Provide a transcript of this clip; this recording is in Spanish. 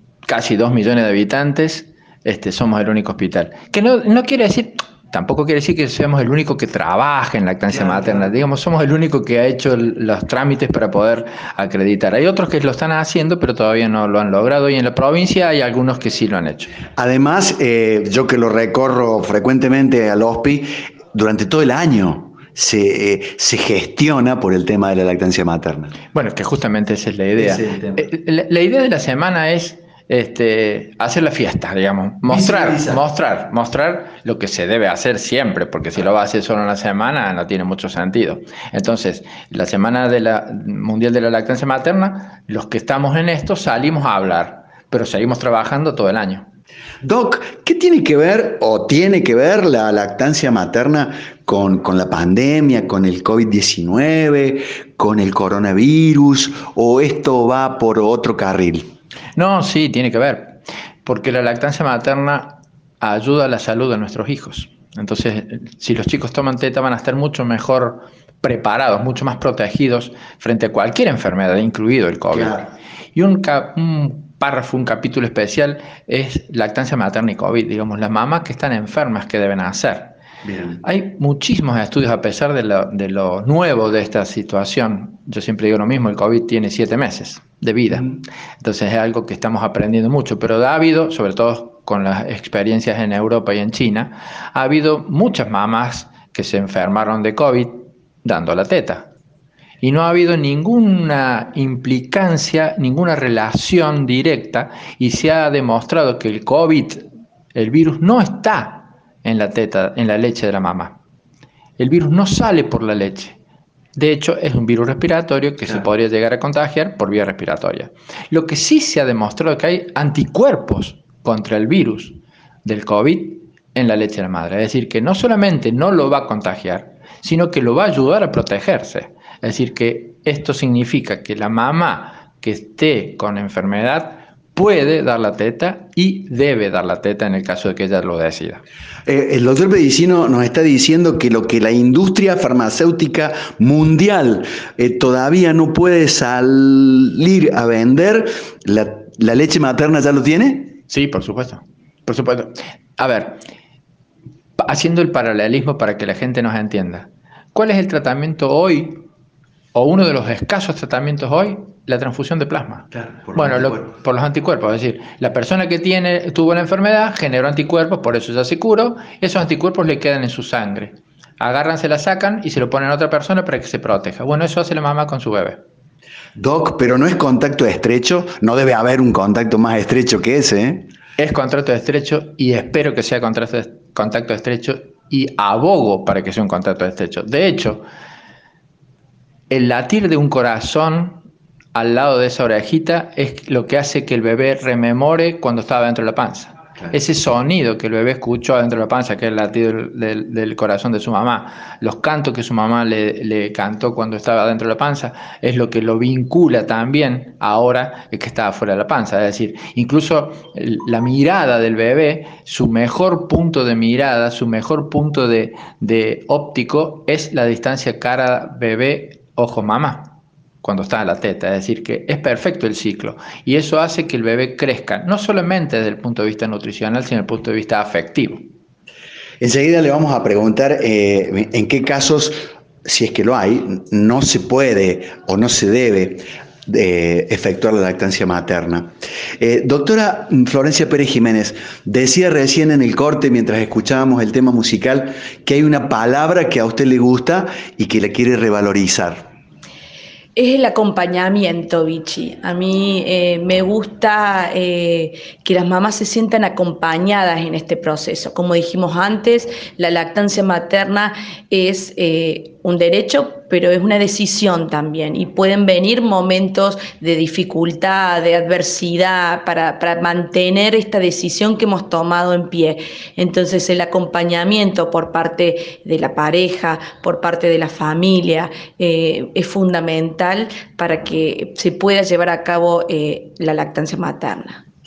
casi dos millones de habitantes este, somos el único hospital. Que no, no quiere decir, tampoco quiere decir que seamos el único que trabaja en lactancia materna, digamos, somos el único que ha hecho los trámites para poder acreditar. Hay otros que lo están haciendo, pero todavía no lo han logrado y en la provincia hay algunos que sí lo han hecho. Además, eh, yo que lo recorro frecuentemente al HOSPI, durante todo el año se, eh, se, gestiona por el tema de la lactancia materna. Bueno, que justamente esa es la idea. Eh, la idea de la semana es este, hacer la fiesta, digamos, mostrar, mostrar, mostrar lo que se debe hacer siempre, porque si lo va a hacer solo una semana no tiene mucho sentido. Entonces, la semana de la mundial de la lactancia materna, los que estamos en esto salimos a hablar, pero seguimos trabajando todo el año. Doc, ¿qué tiene que ver o tiene que ver la lactancia materna con, con la pandemia, con el COVID-19, con el coronavirus o esto va por otro carril? No, sí, tiene que ver, porque la lactancia materna ayuda a la salud de nuestros hijos. Entonces, si los chicos toman teta van a estar mucho mejor preparados, mucho más protegidos frente a cualquier enfermedad, incluido el COVID. Y un, un, párrafo, un capítulo especial es lactancia materna y COVID, digamos, las mamás que están enfermas, ¿qué deben hacer? Hay muchísimos estudios a pesar de lo, de lo, nuevo de esta situación. Yo siempre digo lo mismo, el COVID tiene siete meses de vida. Entonces es algo que estamos aprendiendo mucho, pero ha habido, sobre todo con las experiencias en Europa y en China, ha habido muchas mamás que se enfermaron de COVID dando la teta. Y no ha habido ninguna implicancia, ninguna relación directa y se ha demostrado que el COVID, el virus, no está en la teta, en la leche de la mamá. El virus no sale por la leche. De hecho, es un virus respiratorio que se podría llegar a contagiar por vía respiratoria. Lo que sí se ha demostrado es que hay anticuerpos contra el virus del COVID en la leche de la madre. Es decir, que no solamente no lo va a contagiar, sino que lo va a ayudar a protegerse. Es decir, que esto significa que la mamá que esté con enfermedad puede dar la teta y debe dar la teta en el caso de que ella lo decida. Eh, el doctor Pedicino nos está diciendo que lo que la industria farmacéutica mundial eh, todavía no puede salir a vender, la, la leche materna ya lo tiene. Sí, por supuesto. Por supuesto. A ver, haciendo el paralelismo para que la gente nos entienda. ¿Cuál es el tratamiento hoy, o uno de los escasos tratamientos hoy? La transfusión de plasma. por bueno, los por los anticuerpos. Es decir, la persona que tiene, tuvo la enfermedad generó anticuerpos, por eso ya se curó, esos anticuerpos le quedan en su sangre. Agarran, se la sacan y se lo ponen a otra persona para que se proteja. Bueno, eso hace la mamá con su bebé. Doc, pero no es contacto estrecho, no debe haber un contacto más estrecho que ese. ¿eh? Es contacto estrecho y espero que sea contacto estrecho y abogo para que sea un contacto estrecho. De hecho, el latir de un corazón al lado de esa orejita es lo que hace que el bebé rememore cuando estaba dentro de la panza. Ese sonido que el bebé escuchó dentro de la panza, que es el latido del, corazón de su mamá, los cantos que su mamá le, cantó cuando estaba dentro de la panza, es lo que lo vincula también ahora que estaba fuera de la panza. Es decir, incluso la mirada del bebé, su mejor punto de mirada, su mejor punto de, de óptico es la distancia cara bebé, ojo mamá cuando está en la teta, es decir, que es perfecto el ciclo y eso hace que el bebé crezca, no solamente desde el punto de vista nutricional, sino desde el punto de vista afectivo. Enseguida le vamos a preguntar eh, en qué casos, si es que lo hay, no se puede o no se debe de efectuar la lactancia materna. Eh, doctora Florencia Pérez Jiménez, decía recién en el corte, mientras escuchábamos el tema musical, que hay una palabra que a usted le gusta y que le quiere revalorizar es el acompañamiento, Vichy. A mí eh, me gusta eh, que las mamás se sientan acompañadas en este proceso. Como dijimos antes, la lactancia materna es un derecho, pero es una decisión también. Y pueden venir momentos de dificultad, de adversidad, para, mantener esta decisión que hemos tomado en pie. Entonces el acompañamiento por parte de la pareja, por parte de la familia, eh, es fundamental para que se pueda llevar a cabo eh, la lactancia materna.